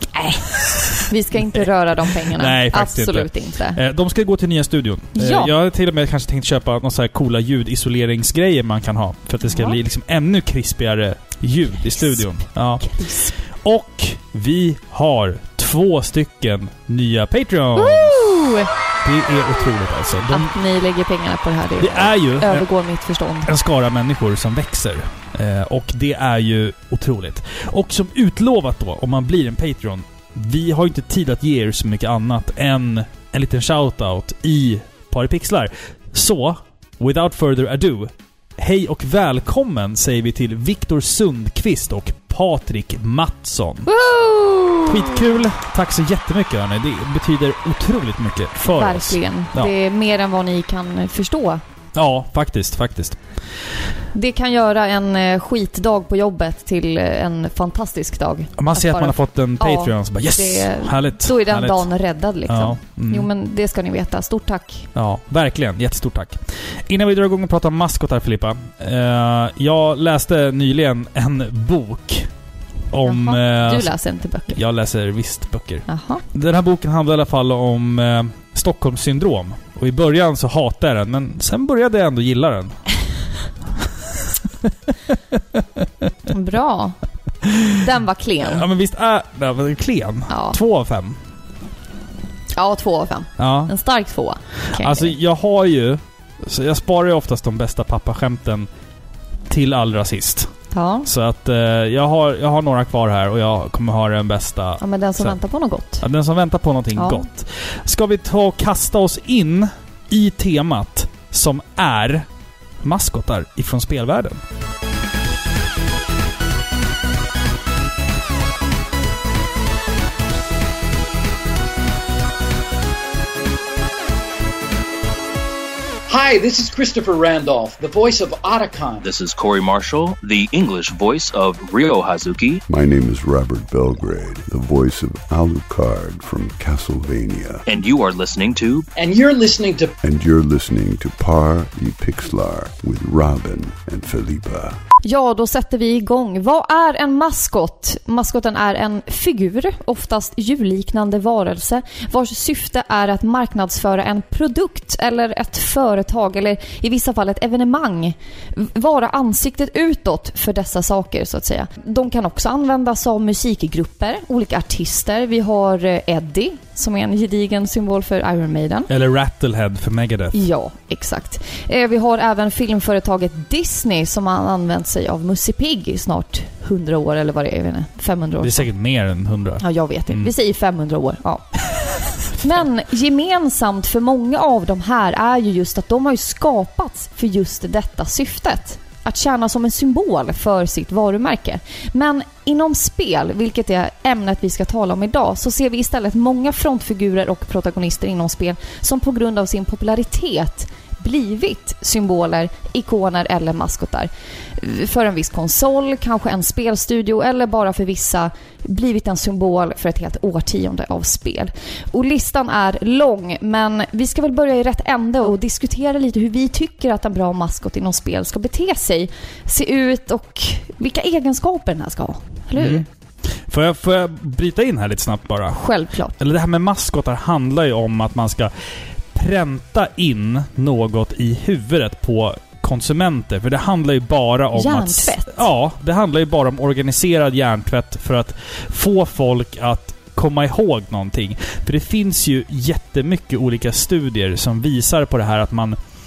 Vi ska inte röra de pengarna. Nej, faktiskt Absolut inte. Eh, De ska gå till nya studion. Eh, Ja. Jag har till och med kanske tänkt köpa några så här coola ljudisoleringsgrejer man kan ha. För att det ska Ja. bli liksom ännu krispigare ljud i studion. Ja. Crisp. Och vi har två stycken nya Patreons. Woo! Det är otroligt alltså. De, Att ni lägger pengarna på det här, det, det är ju en, övergår mitt förstånd. en skara människor som växer. Eh, Och det är ju otroligt. Och som utlovat då, om man blir en Patreon. Vi har ju inte tid att ge er så mycket annat än en liten shoutout i Paripixlar. Så, without further ado. Hej och välkommen säger vi till Viktor Sundqvist och Patrik Mattsson. Woo! Skitkul! Tack så jättemycket hörni. Det betyder otroligt mycket för oss. Verkligen. Ja. Det är mer än vad ni kan förstå. Ja, faktiskt, faktiskt. Det kan göra en eh, skitdag på jobbet till eh, en fantastisk dag. Man ser att, Att bara- man har fått en Ja, Patreon så bara yes! det- härligt! Så är den härligt. dagen räddad liksom. Ja, mm, Jo men det ska ni veta. Stort tack. ja, verkligen. Jättestort tack. Innan vi drar igång och pratar om maskotar Filippa. Eh, jag läste nyligen en bok om... eh, Du läser inte böcker? jag läser visst böcker. Jaha. Den här boken handlar i alla fall om eh, Stockholms syndrom. Och i början så hatade jag den, men sen började jag ändå gilla den. Bra. Den var Ja klen. men visst är den var klen? Ja. Två av fem. ja, två av fem. Ja. En stark tvåa. kan jag Alltså säga. jag har ju... Så jag sparar ju oftast de bästa pappaskämten till allra sist. ja. Så att eh, jag, har, jag har några kvar här och jag kommer ha den bästa. ja, men den som Så. väntar på något gott. Ja, Den som väntar på någonting Ja. gott. Ska vi ta och kasta oss in i temat som är maskotar ifrån spelvärlden? Hi, this is Christopher Randolph, the voice of Otacon. This is Corey Marshall, the English voice of Ryo Hazuki. My name is Robert Belgrade, the voice of Alucard from Castlevania, And you are listening to and you're listening to and you're listening to Par e Pixlar with Robin and Philippa. Ja, då sätter vi igång. Vad är en maskot? Maskoten är en figur, oftast djurliknande varelse, vars syfte är att marknadsföra en produkt eller ett företag eller i vissa fall ett evenemang. Vara ansiktet utåt för dessa saker så att säga. De kan också användas av musikgrupper, olika artister. Vi har eh, Eddie, som är en gedigen symbol för Iron Maiden. Eller Rattlehead för Megadeth. Ja, exakt. Eh, Vi har även filmföretaget Disney som har använt sig av Musse Pigg i snart 100 år eller vad det är, jag vet inte, 500 Det år. är säkert mer än hundra. Ja, jag vet inte. Mm. Vi säger 500 år. Ja. Men gemensamt för många av de här är ju just att de har ju skapats för just detta syftet. Att tjäna som en symbol för sitt varumärke. Men inom spel, vilket är ämnet vi ska tala om idag, så ser vi istället många frontfigurer och protagonister inom spel som på grund av sin popularitet blivit symboler, ikoner eller maskotar. För en viss konsol, kanske en spelstudio eller bara för vissa blivit en symbol för ett helt årtionde av spel. Och listan är lång, men vi ska väl börja i rätt ände och diskutera lite hur vi tycker att en bra maskot inom spel ska bete sig, se ut och vilka egenskaper den här ska ha. Eller hur? Mm. Får, jag, får jag bryta in här lite snabbt bara? Självklart. Eller det här med maskotar handlar ju om att man ska pränta in något i huvudet på konsumenter. För det handlar ju bara om Hjärntvätt. att... Ja, det handlar ju bara om organiserad hjärntvätt för att få folk att komma ihåg någonting. För det finns ju jättemycket olika studier som visar på det här att man...